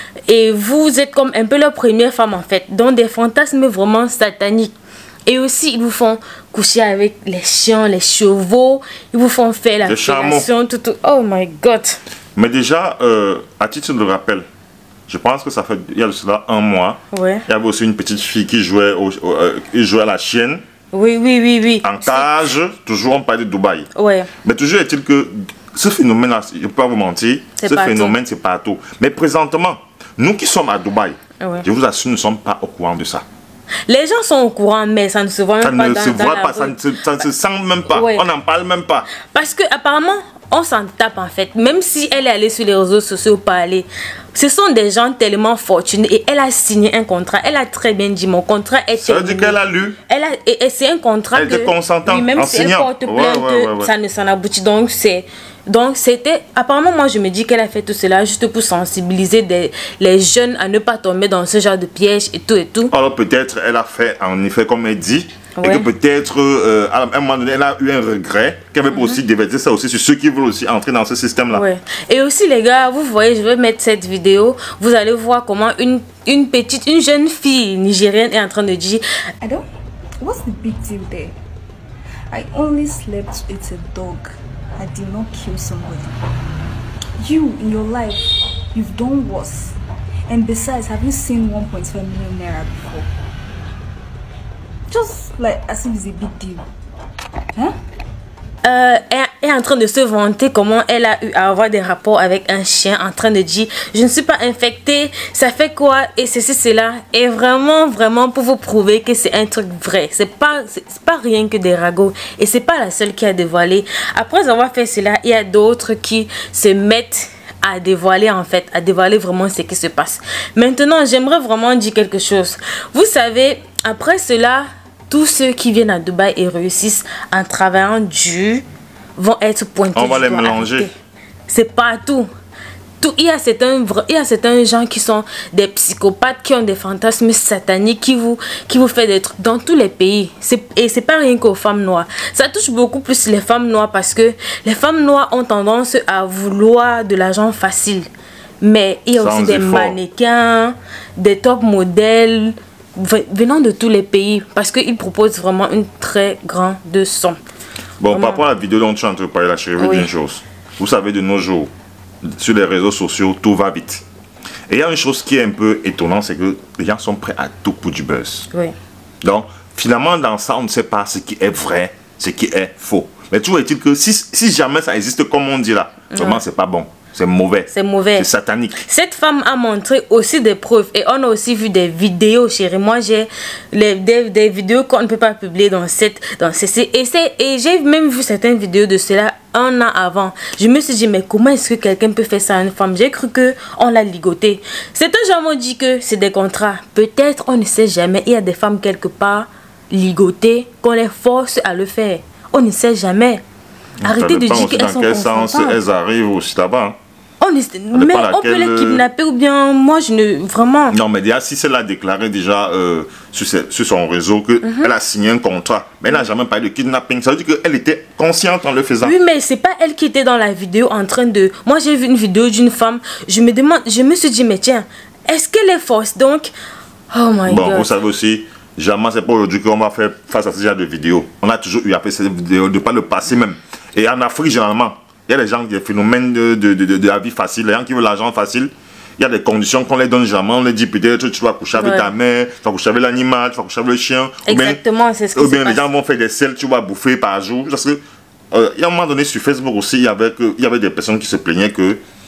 et vous êtes comme un peu leur première femme en fait. Donc des fantasmes vraiment sataniques. Et aussi, ils vous font coucher avec les chiens, les chevaux. Ils vous font faire la fellation, tout, tout. Oh my god. Mais déjà, euh, à titre de rappel, je pense que ça fait, il y a de cela un mois, Ouais. il y avait aussi une petite fille qui jouait, au, au- euh, qui jouait à la chienne, Oui, oui, oui, oui. en cage, toujours on parlait de Dubaï. Ouais. Mais toujours est-il que ce phénomène-là, je ne peux pas vous mentir, ce partout. phénomène, c'est partout. Mais présentement, nous qui sommes à Dubaï, Ouais. je vous assure, nous ne sommes pas au courant de ça. Les gens sont au courant, mais ça ne se voit même Ça pas ne dans, se dans voit la pas, ça ne, se, ça ne se sent même pas. Ouais. On n'en parle même pas. Parce que apparemment, on s'en tape en fait. Même si elle est allée sur les réseaux sociaux parler, ce sont des gens tellement fortunés et elle a signé un contrat. Elle a très bien dit mon contrat est Ça veut dire qu'elle a lu. Elle a, et, et c'est un contrat Elle que, était consentante même en si elle porte plainte, ouais, ouais. ça ne s'en aboutit. Donc c'est donc c'était apparemment moi je me dis qu'elle a fait tout cela juste pour sensibiliser des, les jeunes à ne pas tomber dans ce genre de piège et tout et tout. Alors peut-être elle a fait en effet comme elle dit. Et que peut-être euh, à un moment donné elle a eu un regret. Qu'elle veut aussi déverser ça aussi sur ceux qui veulent aussi entrer dans ce système-là. Ouais. Et aussi les gars, vous voyez, je vais mettre cette vidéo. Vous allez voir comment une, une petite, une jeune fille nigérienne est en train de dire I don't. What's the big deal there? I only slept with a dog. I did not kill somebody. You, in your life, you've done worse. And besides, have you seen 1.5 million naira before? Just like as if it's a big deal. Huh? euh, est, en train de se vanter comment elle a eu à avoir des rapports avec un chien en train de dire je ne suis pas infectée, ça fait quoi et ceci cela et vraiment vraiment pour vous prouver que c'est un truc vrai. C'est pas pas rien que des ragots et c'est pas la seule qui a dévoilé. Après avoir fait cela, il y a d'autres qui se mettent à dévoiler en fait, à dévoiler vraiment ce qui se passe. Maintenant, j'aimerais vraiment dire quelque chose. Vous savez, après cela, tous ceux qui viennent à Dubaï et réussissent en travaillant dur vont être pointés. On va les mélanger. C'est partout. Tout, il y a certains il y a certains gens qui sont des psychopathes qui ont des fantasmes sataniques qui vous qui vous fait des trucs dans tous les pays et c'est pas rien qu'aux femmes noires ça touche beaucoup plus les femmes noires parce que les femmes noires ont tendance à vouloir de l'argent facile mais il y a Sans aussi des effort. mannequins des top modèles ve- venant de tous les pays parce qu'ils proposent vraiment une très grande somme Bon, par rapport à la vidéo dont tu es en train de parler, là, je vais vous Oui. dire une chose. Vous savez, de nos jours, sur les réseaux sociaux, tout va vite. Et il y a une chose qui est un peu étonnante, c'est que les gens sont prêts à tout pour du buzz. oui Donc, finalement, dans ça, on ne sait pas ce qui est vrai, ce qui est faux. Mais toujours est-il que si, si jamais ça existe comme on dit là, vraiment, c'est pas bon. C'est mauvais. C'est mauvais. C'est satanique. Cette femme a montré aussi des preuves et on a aussi vu des vidéos, chérie. Moi, j'ai des, des vidéos qu'on ne peut pas publier dans cette dans ces et c'est et j'ai même vu certaines vidéos de cela un an avant. Je me suis dit mais comment est-ce que quelqu'un peut faire ça à une femme? J'ai cru que on l'a ligoté. Certains gens m'ont dit que c'est des contrats. Peut-être on ne sait jamais. Il y a des femmes quelque part ligotées qu'on les force à le faire. On ne sait jamais. Arrêtez de dire qu'elles dans sont quel sens elles arrivent aussi là-bas. On est- mais on peut les euh, kidnapper ou bien moi je ne vraiment. Non, mais déjà, si c'est l'a déclaré déjà euh, sur, sur son réseau qu'elle Mhm. a signé un contrat, mais elle n'a jamais parlé de kidnapping, ça veut dire qu'elle était consciente en le faisant. Oui, mais c'est pas elle qui était dans la vidéo en train de. Moi, j'ai vu une vidéo d'une femme. Je me demande, je me suis dit, mais tiens, est-ce qu'elle est fausse Donc, oh my Bon, god. vous savez aussi, jamais c'est pas aujourd'hui qu'on va faire face à ce genre de vidéos. On a toujours eu à faire ces vidéos, de pas le passé même. Et en Afrique, généralement, il y a des gens, des phénomènes de, de, de, de la vie facile, les gens qui veulent l'argent facile. Il y a des conditions qu'on les donne jamais. On les dit peut-être tu vas coucher avec Ouais. ta mère, tu vas coucher avec l'animal, tu vas coucher avec le chien. Exactement, c'est ce qui Ou bien les passe. gens vont faire des selles, tu vas bouffer par jour. Parce que, euh, il y a un moment donné sur Facebook aussi, il y avait, que- il y avait des personnes qui se plaignaient que